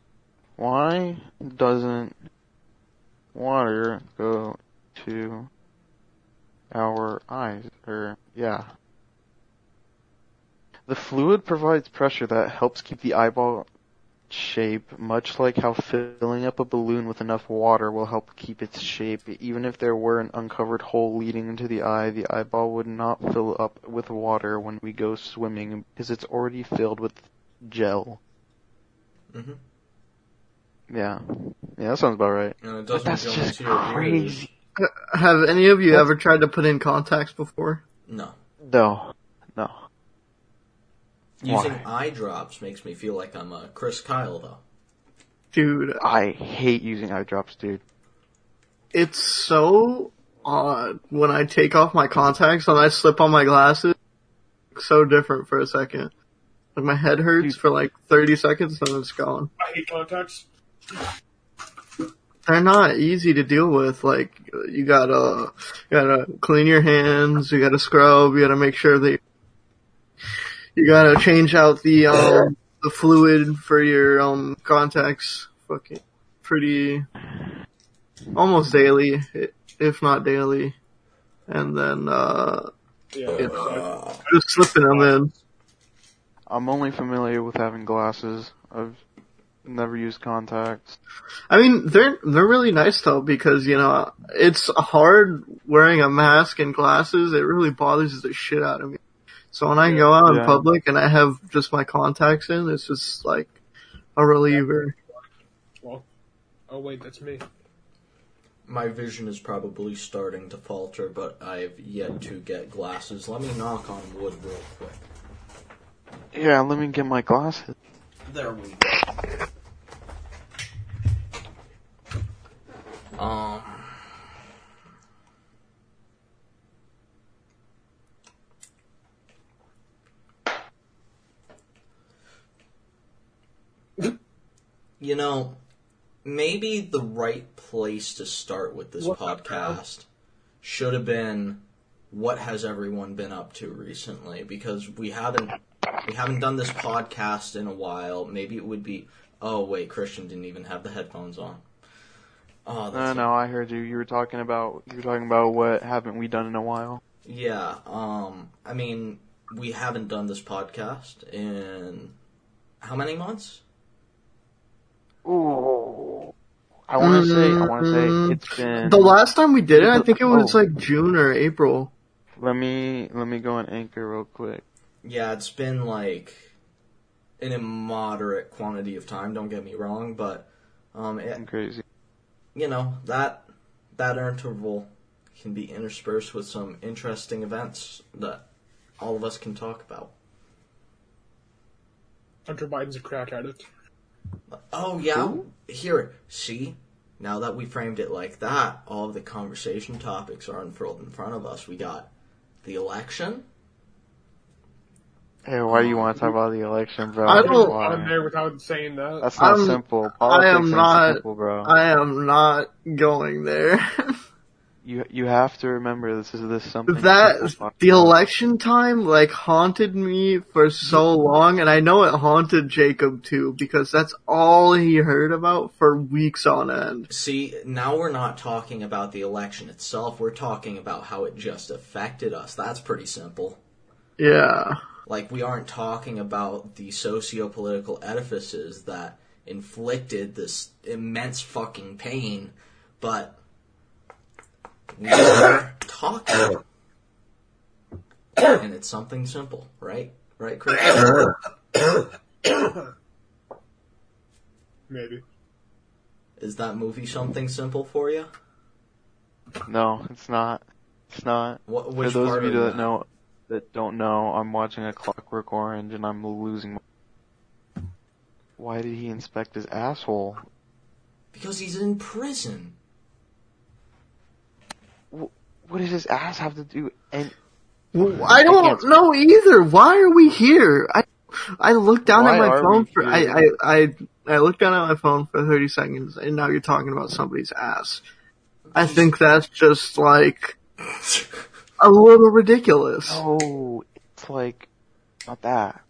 why doesn't water go to our eyes? Or yeah, the fluid provides pressure that helps keep the eyeball shape, much like how filling up a balloon with enough water will help keep its shape. Even if there were an uncovered hole leading into the eye, the eyeball would not fill up with water when we go swimming because it's already filled with gel. hmm Yeah. Yeah, that sounds about right. And But it doesn't that's go just into your ears. crazy. Have any of you ever tried to put in contacts before? No. No. No. Using Why? eye drops makes me feel like I'm a Chris Kyle, though. Dude, I hate using eye drops, dude. it's so odd when I take off my contacts and I slip on my glasses. So different for a second. Like my head hurts Dude. for like 30 seconds and it's gone. I hate contacts. They're not easy to deal with. Like you gotta, you gotta clean your hands. You gotta scrub. You gotta make sure that you gotta change out the um the fluid for your um contacts. Fucking pretty, almost daily, i- if not daily. And then uh Yeah. It's- I- just slipping them in. I'm only familiar with having glasses. I've never used contacts. I mean, they're they're really nice though because you know it's hard wearing a mask and glasses. It really bothers the shit out of me. So when I Yeah. go out in Yeah. public and I have just my contacts in, it's just like a reliever. well, oh wait, that's me. My vision is probably starting to falter, but I've yet to get glasses. Let me knock on wood real quick. Yeah, let me get my glasses. There we go. Um. You know, maybe the right place to start with this What the podcast should have been what has everyone been up to recently because we haven't we haven't done this podcast in a while. Maybe it would be. Oh wait, Christian didn't even have the headphones on. Oh, No, that's Uh, no, I heard you. You were talking about you were talking about what haven't we done in a while. yeah. Um, I mean, we haven't done this podcast in how many months? Ooh. I want to say, I want to say, it's been. Mm-hmm. The last time we did it, I think it was Oh. like June or April. let me let me go on anchor real quick. Yeah, it's been like an immoderate quantity of time. Don't get me wrong, but um, it, I'm crazy. you know that that interval can be interspersed with some interesting events that all of us can talk about. Hunter Biden's a crack addict. Oh yeah, here. See, now that we framed it like that, all of the conversation topics are unfurled in front of us. We got the election. Hey, why do you want to talk about the election, bro? I don't- Why? I'm there without saying that. That's not I'm- simple. I Politics am ain't not- simple, bro. I am not going there. you you have to remember this is this something that simple the podcast. election time like haunted me for so long, and I know it haunted Jacob too because that's all he heard about for weeks on end. See, now we're not talking about the election itself. We're talking about how it just affected us. That's pretty simple. Yeah, Like we aren't talking about the socio-political edifices that inflicted this immense fucking pain, but we are talking. And it's something simple, right? Right, Chris? Maybe. Is that movie something simple for you? No, it's not. It's not. What, For which those part of you of that know, that don't know, I'm watching A Clockwork Orange and I'm losing. My... Why did he inspect his asshole? Because he's in prison. What does his ass have to do? And Well, I I don't can't- know either. Why are we here? I I looked down Why at my are phone we for I, I here? I I looked down at my phone for thirty seconds, and now you're talking about somebody's ass. I think that's just like a little ridiculous. no, oh, it's like not that.